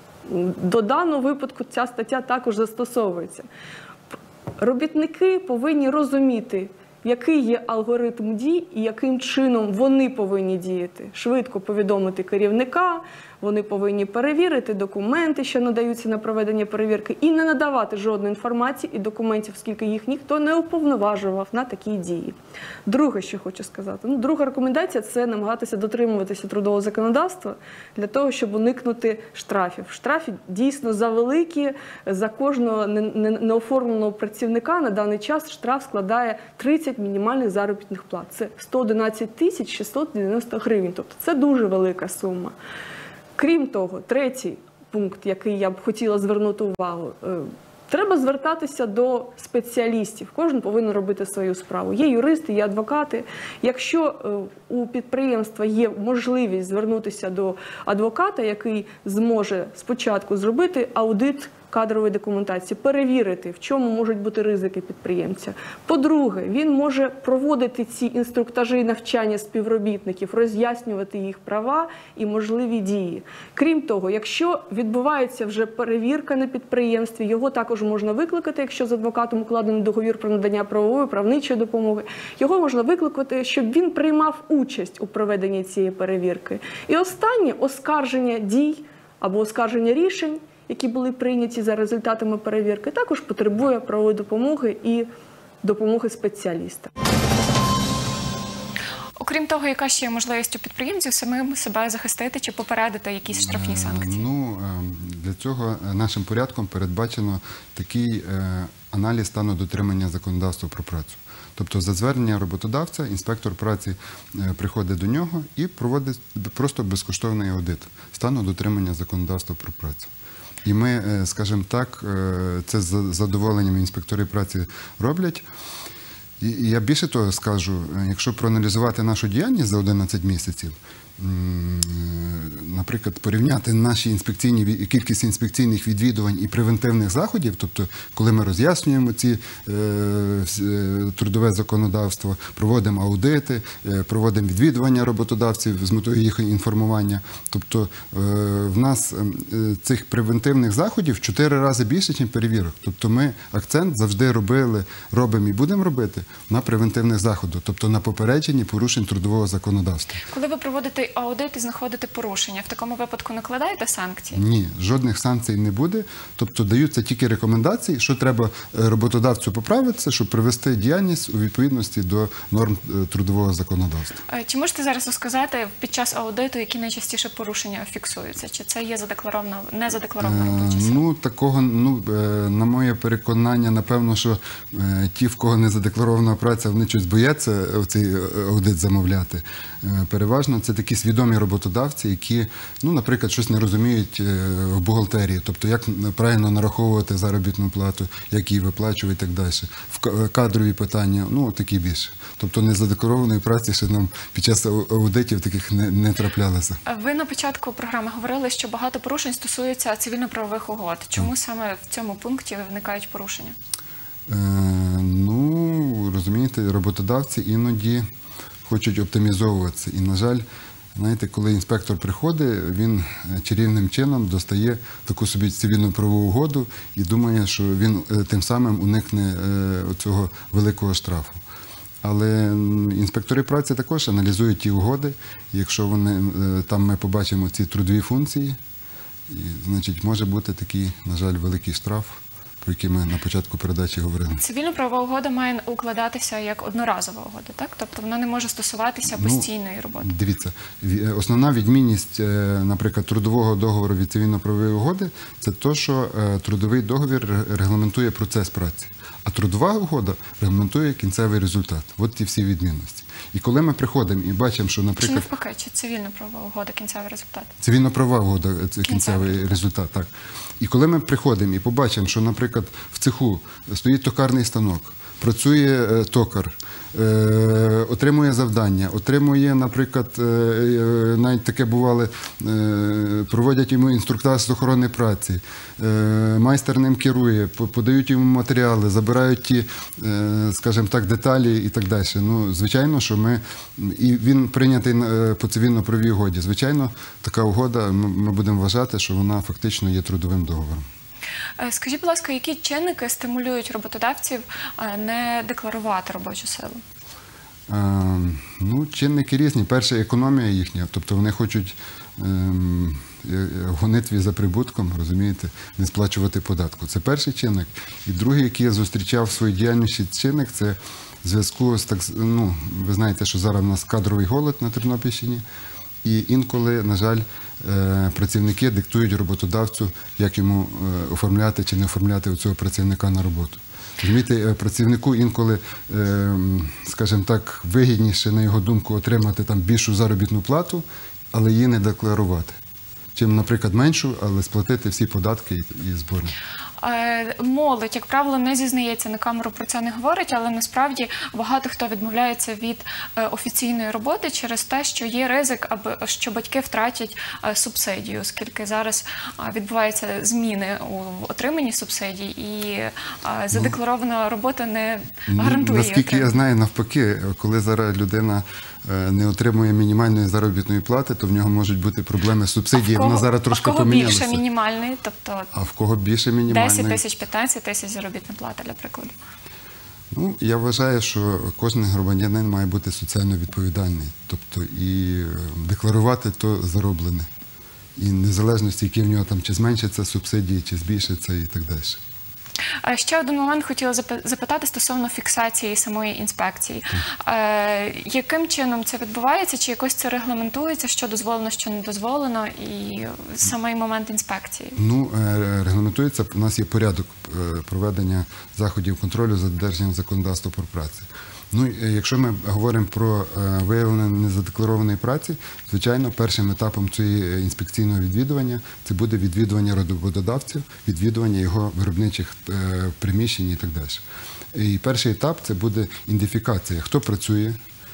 до даного випадку ця стаття також застосовується. Робітники повинні розуміти, який є алгоритм дій і яким чином вони повинні діяти. Швидко повідомити керівника, вони повинні перевірити документи, що надаються на проведення перевірки, і не надавати жодної інформації і документів, оскільки їх ніхто не уповноважував на такі дії. Друге, що хочу сказати, ну друга рекомендація це намагатися дотримуватися трудового законодавства для того, щоб уникнути штрафів. Штрафи дійсно завеликі. За кожного не- не- неоформленого працівника на даний час штраф складає 30 мінімальних заробітних плат. Це 111 тисяч 690 гривень. Тобто це дуже велика сума. Крім того, третій пункт, який я б хотіла звернути увагу. е, Треба звертатися до спеціалістів. Кожен повинен робити свою справу. Є юристи, є адвокати. Якщо е, у підприємства є можливість звернутися до адвоката, який зможе спочатку зробити аудит кадрової документації, перевірити, в чому можуть бути ризики підприємця. По-друге, він може проводити ці інструктажі навчання співробітників, роз'яснювати їх права і можливі дії. Крім того, якщо відбувається вже перевірка на підприємстві, його також можна викликати, якщо з адвокатом укладений договір про надання правової правничої допомоги. Його можна викликати, щоб він приймав участь у проведенні цієї перевірки. І останнє оскарження дій або оскарження рішень, які були прийняті за результатами перевірки, також потребує правової допомоги і допомоги спеціаліста. Окрім того, яка ще є можливість у підприємців самим себе захистити чи попередити якісь штрафні санкції? Ну, е, для цього е, нашим порядком передбачено такий е, аналіз стану дотримання законодавства про працю. Тобто за звернення роботодавця інспектор праці е, приходить до нього і проводить просто безкоштовний аудит стану дотримання законодавства про працю. І ми, е, скажімо так, е, це з задоволенням інспектори праці роблять. І я більше того скажу, е, якщо проаналізувати нашу діяльність за 11 місяців, наприклад, порівняти наші інспекційні кількість інспекційних відвідувань і превентивних заходів, тобто коли ми роз'яснюємо ці е, е, трудове законодавство, проводимо аудити, е, проводимо відвідування роботодавців з метою їх інформування. Тобто в нас цих превентивних заходів в чотири рази більше, ніж перевірок. Тобто ми акцент завжди робили, робимо і будемо робити на превентивних заходах, тобто на попередженні порушень трудового законодавства. Коли ви проводите аудит і знаходите порушення, в такому випадку накладаєте санкції? Ні, жодних санкцій не буде. Тобто даються тільки рекомендації, що треба е, роботодавцю поправитися, щоб привести діяльність у відповідності до норм е, трудового законодавства. Е, Чи можете зараз розказати під час аудиту, які найчастіше порушення фіксуються? Чи це є задекларовано, не задекларовано робоча сила? Ну, такого, ну, на моє переконання, напевно, що ті, в кого не задекларована праця, вони щось бояться цей аудит замовляти. Переважно це такі свідомі роботодавці, які, ну, наприклад, щось не розуміють е, в бухгалтерії, тобто як правильно нараховувати заробітну плату, як її виплачувати і так далі. В е, кадрові питання, ну, такі більше. Тобто незадекларованої праці ще нам під час аудитів таких не, не траплялося. Ви на початку програми говорили, що багато порушень стосуються цивільно-правових угод. Чому саме в цьому пункті виникають порушення? Е, ну, розумієте, роботодавці іноді хочуть оптимізовуватися. І, на жаль, знаєте, коли інспектор приходить, він е, чарівним чином достає таку собі цивільну правову угоду і думає, що він е, тим самим уникне е, цього великого штрафу. Але інспектори праці також аналізують ті угоди. Якщо вони там ми побачимо ці трудові функції, і, значить, може бути такий, на жаль, великий штраф, про який ми на початку передачі говорили. Цивільно-правова угода має укладатися як одноразова угода, так? Тобто вона не може стосуватися Ну, постійної роботи. Дивіться, ві- основна відмінність, е, наприклад, трудового договору від цивільно-правової угоди це те, що е, трудовий договір регламентує процес праці, а трудова угода регламентує кінцевий результат. От ті всі відмінності. І коли ми приходимо і бачимо, що, Чи наприклад, навпаки, чи цивільно-правова угода кінцевий результат? Цивільно-права угода е, це кінцевий результат. результат. Так. І коли ми приходимо і побачимо, що, наприклад, в цеху стоїть токарний станок, працює е, токар, е, отримує завдання, отримує, наприклад, е, навіть таке бувало, проводять йому інструктаж з охорони праці, майстер ним керує, подають йому матеріали, забирають ті, скажімо так, деталі і так далі. Ну, звичайно, що ми і він прийнятий по цивільно-правій угоді. Звичайно, така угода, ми будемо вважати, що вона фактично є трудовим договором. Е, Скажіть, будь ласка, які чинники стимулюють роботодавців е, не декларувати робочу силу? Е, Ну, чинники різні. Перше, економія їхня, тобто вони хочуть ем, е, гонитві за прибутком, розумієте, не сплачувати податку. Це перший чинник. І другий, який я зустрічав в своїй діяльності чинник, це в зв'язку з так, ну, ви знаєте, що зараз в нас кадровий голод на Тернопільщині. І інколи, на жаль, е, працівники диктують роботодавцю, як йому е, оформляти чи не оформляти цього працівника на роботу. Розумієте, е, працівнику інколи, скажімо так, вигідніше, на його думку, отримати там більшу заробітну плату, але її не декларувати. Чим, наприклад, меншу, але сплатити всі податки і, і збори. Е, Молодь, як правило, не зізнається на камеру про це не говорить, але насправді багато хто відмовляється від е, офіційної роботи через те, що є ризик, аби що батьки втратять е, субсидію, оскільки зараз відбуваються зміни у отриманні субсидій, і задекларована робота не Ну, гарантує. Наскільки я знаю, навпаки, коли зараз людина не отримує мінімальної заробітної плати, то в нього можуть бути проблеми з А субсидією. Вона зараз а трошки в кого більше мінімальний, тобто А в кого більше мінімальної? 10 тисяч, 15 тисяч заробітна плата, для прикладу. Ну, я вважаю, що кожен громадянин має бути соціально відповідальний, тобто і е, декларувати то зароблене. І незалежності, які в нього там чи зменшаться субсидії, чи збільшаться і так далі. Ще один момент хотіла запи- запитати стосовно фіксації самої інспекції. Е, яким чином це відбувається? Чи якось це регламентується, що дозволено, що не дозволено, і самий момент інспекції? Ну, е, регламентується, у нас є порядок е, проведення заходів контролю за додержанням законодавства про працю. Ну, е, якщо ми говоримо про е, виявлення незадекларованої праці, звичайно, першим етапом цього інспекційного відвідування це буде відвідування роботодавців, відвідування його виробничих е, приміщень і так далі. І перший етап це буде ідентифікація, хто працює,